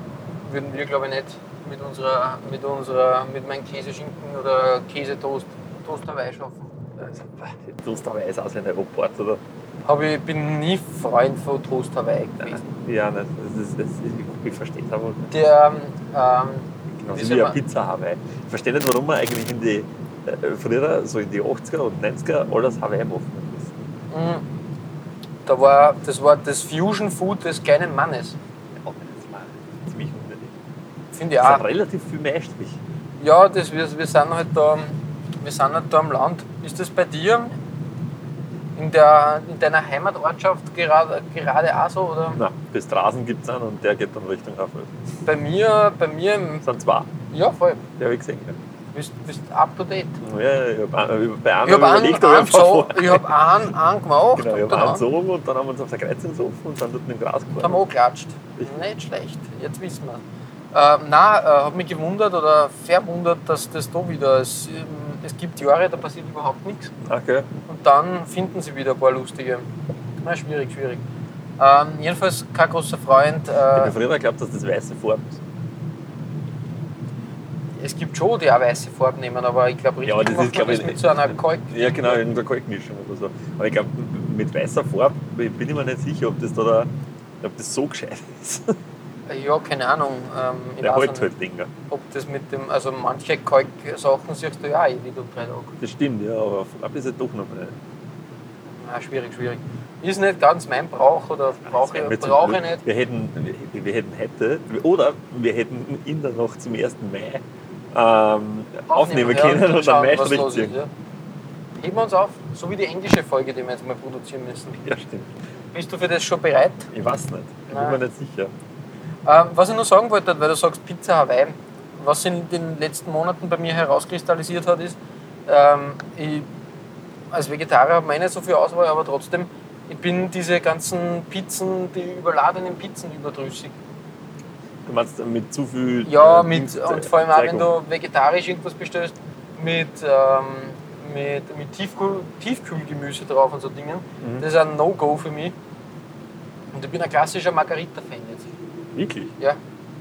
würden wir, glaube ich, nicht mit, unserer, mit, unserer, mit meinem Käseschinken oder Käsetoast Toast dabei schaffen. Also, pah, Toast Hawaii ist auch eh so ein Aeroport, oder? Aber ich bin nie Freund von Toast Hawaii gewesen. Ja, nicht. Das ist, das ist, ich verstehe es aber nicht. Der, ähm, Wie soll Genauso Also wie eine man- Pizza Hawaii. Ich verstehe nicht, warum man eigentlich in die, äh, früher, so in die 80er und 90er, alles Hawaii machen muss. mh, da war, das war das Fusion Food des kleinen Mannes. Ja, das war ziemlich unnötig. Finde ich Das auch. sind relativ viel Meistrich. Ja, das, wir, wir, sind halt da, wir sind halt da am Land. Ist das bei dir in, der, in deiner Heimatortschaft gerade, gerade auch so? Oder? Na, bis Straßen gibt es einen und der geht dann Richtung Hawaii. Bei mir, bei mir, im- Das sind zwei, ja voll, die habe ich gesehen. bist, bist up to date. Ja, ja, ich habe einen, bei einem Ich habe hab einen, überlegt, ob einen, ich einfach so, vor- ich hab einen, einen gemacht Genau, ich und habe dann einen so rum und dann haben wir uns auf der Kreuzung gesoffen und dann dort mit dem Gras haben gefahren. wir angeklatscht. Nicht schlecht, jetzt wissen wir. Ähm, nein, äh, hat mich gewundert oder verwundert, dass das da wieder ist. Ähm, Es gibt Jahre, da passiert überhaupt nichts. Okay. Und dann finden sie wieder ein paar lustige. Na, schwierig, schwierig. Ähm, jedenfalls kein großer Freund. Ich habe Äh, früher geglaubt, dass das weiße Farbe ist. es gibt schon, die auch weiße Farben nehmen, aber ich glaube, richtig Ja, das macht ist, man glaube ich, mit so einer Kalk. Ja, genau, in der Kalkmischung oder so. Aber ich glaube, mit weißer Farbe ich bin ich mir nicht sicher, ob das, da der, ob das so gescheit ist. Ja, keine Ahnung. Ähm, ich Der weiß hält auch nicht, halt länger. ob das mit dem, also manche Kalksachen siehst du ja auch jede drei Tage. Das stimmt, ja, aber Farbe ist ja doch nochmal. Na, schwierig, schwierig. Ist nicht ganz mein Brauch oder brauche Das wäre ich, mir zu brauch ich blöd. nicht. Wir hätten, wir, wir hätten hätte, oder wir hätten in der Nacht zum 1. Mai ähm, aufnehmen ja, können und schauen, am Mai was Strich los ist, ziehen. ja. Heben wir uns auf, so wie die englische Folge, die wir jetzt mal produzieren müssen. Ja, stimmt. Bist du für das schon bereit? Ich weiß nicht. Ich bin Nein. mir nicht sicher. Ähm, was ich nur sagen wollte, weil du sagst Pizza Hawaii, was sich in den letzten Monaten bei mir herauskristallisiert hat, ist, ähm, ich als Vegetarier habe ich nicht so viel Auswahl, aber trotzdem, ich bin diese ganzen Pizzen, die überladenen Pizzen überdrüssig. Du meinst mit zu viel. Ja, äh, mit, Dings- und vor allem auch, wenn Zeigung. du vegetarisch irgendwas bestellst, mit, ähm, mit, mit Tiefkühl, Tiefkühlgemüse drauf und so Dingen, das ist ein No-Go für mich. Und ich bin ein klassischer Margarita-Fan jetzt. Wirklich. Ja,